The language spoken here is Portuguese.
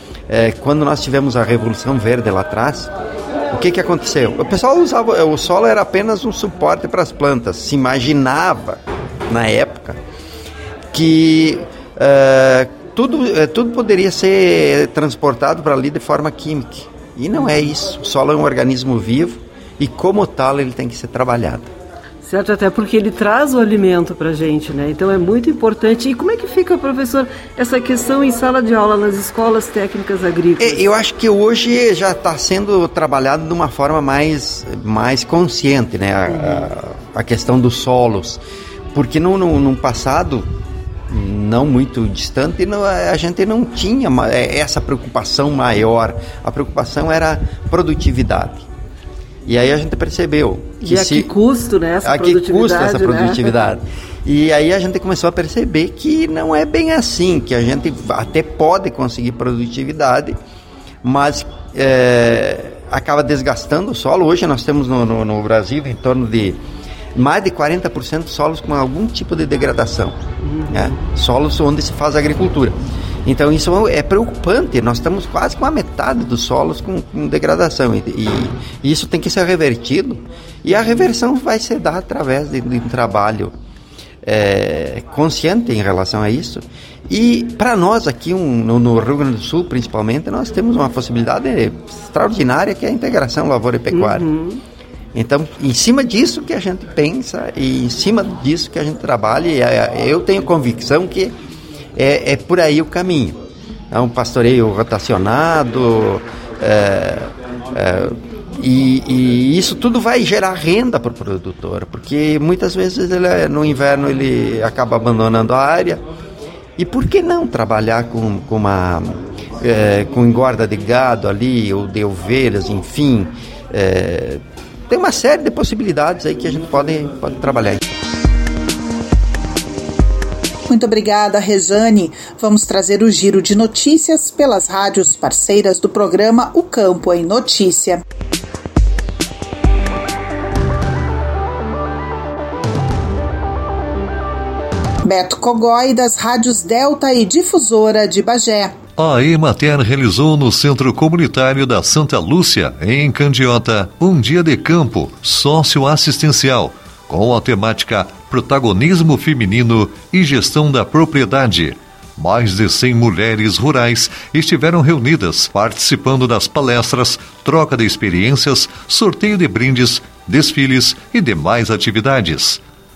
é, quando nós tivemos a Revolução Verde lá atrás, o que, que aconteceu? O pessoal usava, o solo era apenas um suporte para as plantas. Se imaginava, na época, que é, tudo, é, tudo poderia ser transportado para ali de forma química. E não é isso. O solo é um organismo vivo e como tal ele tem que ser trabalhado. Certo, até porque ele traz o alimento para a gente, né? Então é muito importante. E como é que fica, professor, essa questão em sala de aula nas escolas técnicas agrícolas? É, eu acho que hoje já está sendo trabalhado de uma forma mais, mais consciente, né? A, a, a questão dos solos. Porque no, no, no passado, não muito distante, a gente não tinha é, essa preocupação maior. A preocupação era produtividade. E aí a gente percebeu que e a se, que custo né, essa a que custa essa produtividade. Né? E aí a gente começou a perceber que não é bem assim, que a gente até pode conseguir produtividade, mas é, acaba desgastando o solo. Hoje nós temos no, no, no Brasil em torno de mais de 40% de solos com algum tipo de degradação. Né? Solos onde se faz agricultura. Então isso é preocupante. Nós estamos quase com a metade dos solos com, com degradação e, e, isso tem que ser revertido. E a reversão vai ser dada através de, de um trabalho é, consciente em relação a isso. E para nós aqui um, no, no, Rio Grande do Sul, principalmente, nós temos uma possibilidade extraordinária que é a integração lavoura e pecuária. Uhum. Então, em cima disso que a gente pensa e em cima disso que a gente trabalha, e é, eu tenho convicção que é, é por aí o caminho. É um pastoreio rotacionado, é, é, e, e, isso tudo vai gerar renda para o produtor, porque muitas vezes ele, no inverno ele acaba abandonando a área. E por que não trabalhar com, com uma é, com engorda de gado ali ou de ovelhas, enfim? É, tem uma série de possibilidades aí que a gente pode, pode trabalhar. Muito obrigada, Rejane. Vamos trazer o giro de notícias pelas rádios parceiras do programa O Campo em Notícia. Beto Cogói, das rádios Delta e Difusora de Bagé. A Emater realizou no Centro Comunitário da Santa Lúcia, em Candiota, um dia de campo socioassistencial, com a temática Protagonismo Feminino e Gestão da Propriedade. Mais de 100 mulheres rurais estiveram reunidas, participando das palestras, troca de experiências, sorteio de brindes, desfiles e demais atividades.